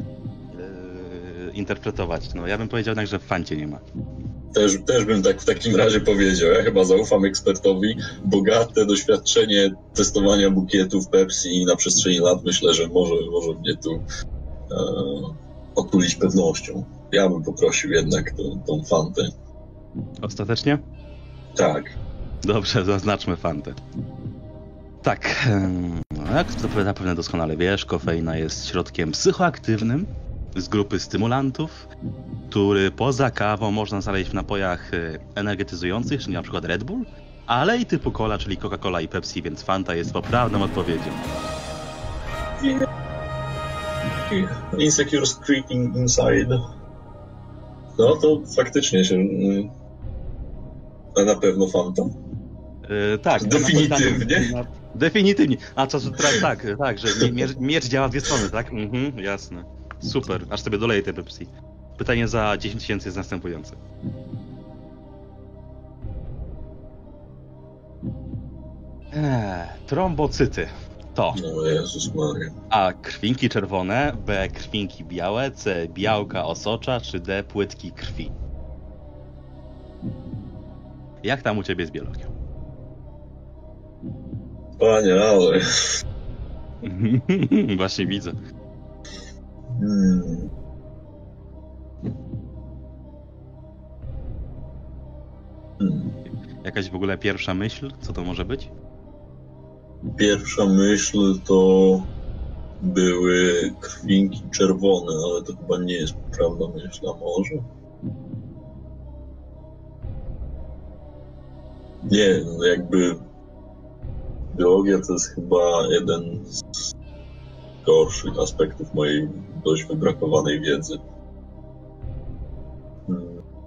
yy, interpretować. No, ja bym powiedział jednak, że w fancie nie ma. Też, też bym tak w takim razie powiedział. Ja chyba zaufam ekspertowi. Bogate doświadczenie testowania bukietów Pepsi na przestrzeni lat myślę, że może, może mnie tu e, otulić pewnością. Ja bym poprosił jednak tą, tą fantę. Ostatecznie? Tak. Dobrze, zaznaczmy fantę. Tak, em, jak to zapewne doskonale wiesz, kofeina jest środkiem psychoaktywnym z grupy stymulantów, który poza kawą można znaleźć w napojach e, energetyzujących, czyli na przykład Red Bull, ale i typu cola, czyli Coca-Cola i Pepsi, więc Fanta jest poprawną odpowiedzią. Insecure Creeping Inside. No to faktycznie się. A na pewno fanta. E, tak. Definitywnie. Na- Definitywnie. A co, tak, tak, że mie- miecz, miecz działa w dwie strony, tak? Mhm, jasne. Super, aż sobie doleję te Pepsi. Pytanie za 10 tysięcy jest następujące. Eee, trombocyty to No Jezus Maria. A. Krwinki czerwone, B. Krwinki białe, C. Białka osocza, czy D. Płytki krwi. Jak tam u ciebie z biologią? Panie, ale. Właśnie widzę. Hmm. Hmm. Jakaś w ogóle pierwsza myśl, co to może być? Pierwsza myśl to były krwinki czerwone, ale to chyba nie jest prawda myśl, a może? Nie, no jakby biologia to jest chyba jeden z gorszych aspektów mojej dość wybrakowanej wiedzy. Hmm.